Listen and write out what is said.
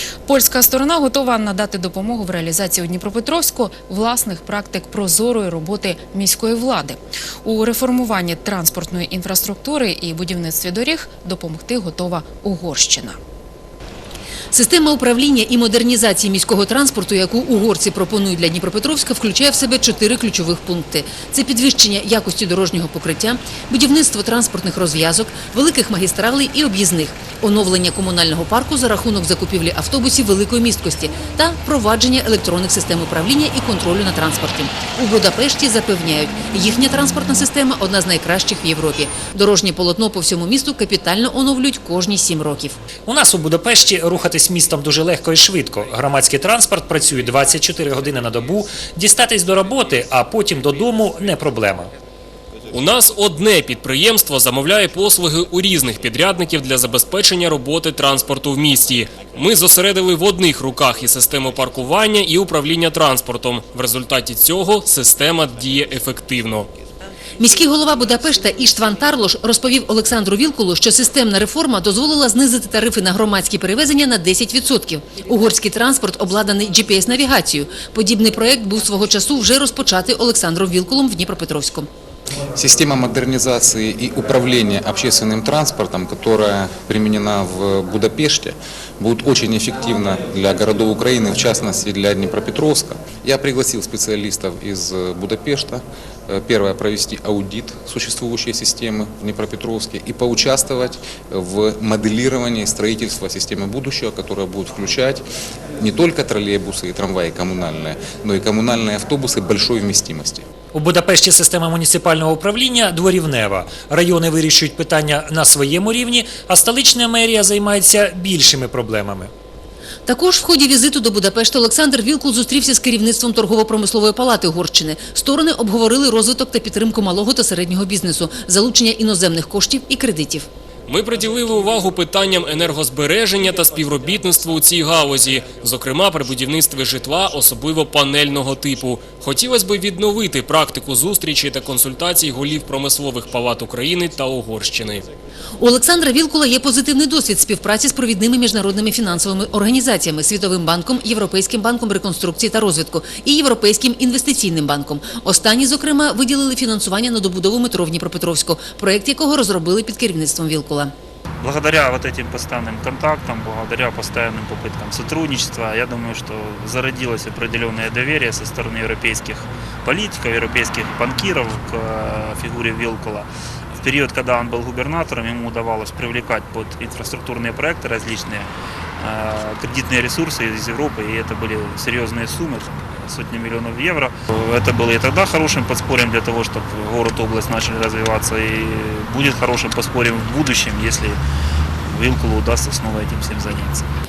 Польська сторона готова надати допомогу в реалізації у Дніпропетровську власних практик прозорої роботи міської влади. У реформуванні транспортної інфраструктури і будівництві доріг допомогти готова Угорщина. Система управління і модернізації міського транспорту, яку угорці пропонують для Дніпропетровська, включає в себе чотири ключових пункти: це підвищення якості дорожнього покриття, будівництво транспортних розв'язок, великих магістралей і об'їзних, оновлення комунального парку за рахунок закупівлі автобусів великої місткості та впровадження електронних систем управління і контролю на транспорті. У Будапешті запевняють, їхня транспортна система одна з найкращих в Європі. Дорожнє полотно по всьому місту капітально оновлюють кожні сім років. У нас у Будапешті рухатись містом дуже легко і швидко. Громадський транспорт працює 24 години на добу. Дістатись до роботи, а потім додому не проблема. У нас одне підприємство замовляє послуги у різних підрядників для забезпечення роботи транспорту в місті. Ми зосередили в одних руках і систему паркування, і управління транспортом. В результаті цього система діє ефективно. Міський голова Будапешта Іштван Тарлош розповів Олександру Вілкулу, що системна реформа дозволила знизити тарифи на громадські перевезення на 10%. Угорський транспорт обладнаний GPS-навігацією. Подібний проект був свого часу вже розпочатий Олександром Вілкулом в Дніпропетровську. Система модернизации и управления общественным транспортом, которая применена в Будапеште, будет очень эффективна для городов Украины, в частности для Днепропетровска. Я пригласил специалистов из Будапешта, э, первое, провести аудит существующей системы в Днепропетровске и поучаствовать в моделировании строительства системы будущего, которая будет включать не только троллейбусы и трамваи коммунальные, но и коммунальные автобусы большой вместимости. У Будапешті система муніципального управління дворівнева. Райони вирішують питання на своєму рівні, а столична мерія займається більшими проблемами. Також в ході візиту до Будапешта Олександр Вілкул зустрівся з керівництвом торгово-промислової палати Угорщини. Сторони обговорили розвиток та підтримку малого та середнього бізнесу, залучення іноземних коштів і кредитів. Ми приділили увагу питанням енергозбереження та співробітництва у цій галузі, зокрема при будівництві житла, особливо панельного типу. Хотілося б відновити практику зустрічей та консультацій голів промислових палат України та Угорщини. У Олександра Вілкула є позитивний досвід співпраці з провідними міжнародними фінансовими організаціями Світовим банком, Європейським банком реконструкції та розвитку і Європейським інвестиційним банком. Останні, зокрема, виділили фінансування на добудову метро в Дніпропетровську, проект якого розробили під керівництвом Вілкула. Благодаря вот этим постоянным контактам, благодаря постоянным попыткам сотрудничества, я думаю, что зародилось определенное доверие со стороны европейских политиков, европейских банкиров к э, фигуре Вилкула. В период, когда он был губернатором, ему удавалось привлекать под инфраструктурные проекты различные кредитные ресурсы из Европы, и это были серьезные суммы, сотни миллионов евро. Это было и тогда хорошим подспорьем для того, чтобы город, область начали развиваться, и будет хорошим подспорьем в будущем, если Вилкулу удасться знову этим всім зайнятися.